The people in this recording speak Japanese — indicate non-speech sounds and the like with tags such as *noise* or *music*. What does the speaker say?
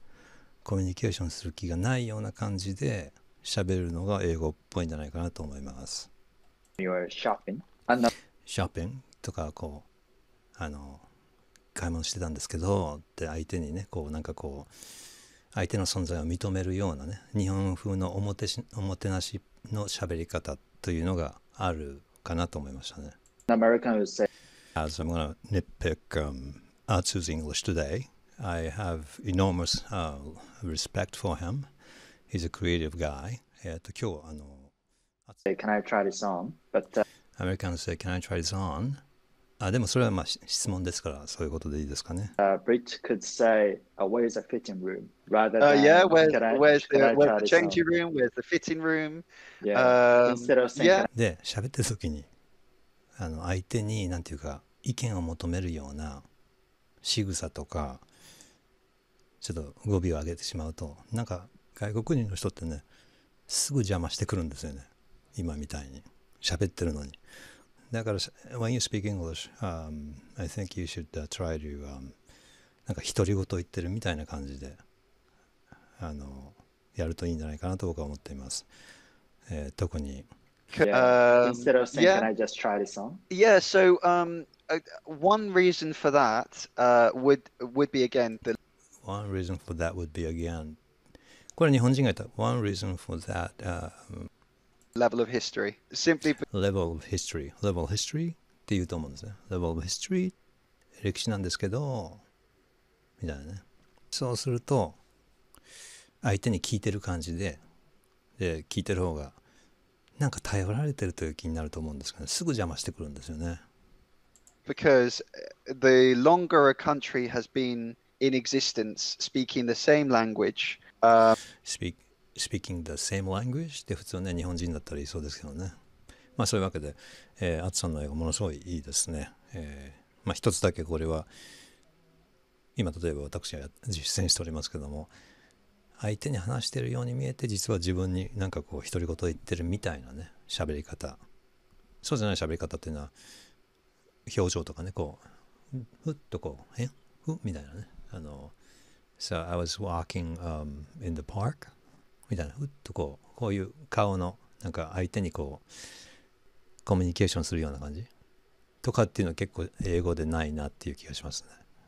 *laughs* コミュニケーションする気がないような感じで喋るのが英語っぽいんじゃないかなと思います。ショッピングとかこうあの買い物してたんですけどって相手にねこうなんかこう相手の存在を認めるようなね日本風のおもてしおもてなしの喋り方というのがあるかなと思いましたね。an American would say, As I'm going to nitpick um, Atsu's English today, I have enormous uh, respect for him. He's a creative guy. Can I try this on? But, uh... アメリカン say, Can I try this on? Ah, あでもそれはまあ質問ですから、そういうことでいいですかね。Uh, Brit could say,、uh, Where's the fitting room? Rather uh, than,、uh, yeah, where's, can I, where's the, can I where's the changing room? Where's the fitting room? Yeah.、Um, Instead of um, saying, yeah. *laughs* で、喋ってるときに。あの相手に何て言うか意見を求めるような仕草とかちょっと語尾を上げてしまうとなんか外国人の人ってねすぐ邪魔してくるんですよね。今みたいに。喋ってるのに。だから when you speak English、um, I think you should、try to、um, なんか独り言言ってるみたいな感じであのやるといいんじゃないかなと僕は思っています、えー特に Um, instead of saying, yeah. "Can I just try this on?" Yeah. So um, uh, one reason for that uh, would would be again the. One reason for that would be again. one reason for that、uh, um, level of history simply level of history level of history って言うと思うんですね level of history 歴史なんですけどみたいなねそうすると相手に聞いてる感じでで聞いてる方がなんか頼られてるという気になると思うんですけど、すぐ邪魔してくるんですよね。Because uh, the longer a country has been in existence speaking the same language, uh, speak, speaking the same language って普通ね日本人だったら言いそうですけどね。まあそういうわけで、えー、アツさんの英語ものすごいいいですね、えーまあ一つだけこれは今例えば私が実践しておりますけども相手に話してるように見えて実は自分になんかこう独り言言ってるみたいなね喋り方。そうじゃない喋り方っていうのは表情とかねこうふっとこうえ？ふみたいなね。あの So I was walking、um, in the park みたいな。ふっとこうこういう顔のなんか相手にこうコミュニケーションするような感じ？とかっていうのは結構英語でないなっていう気がしますね。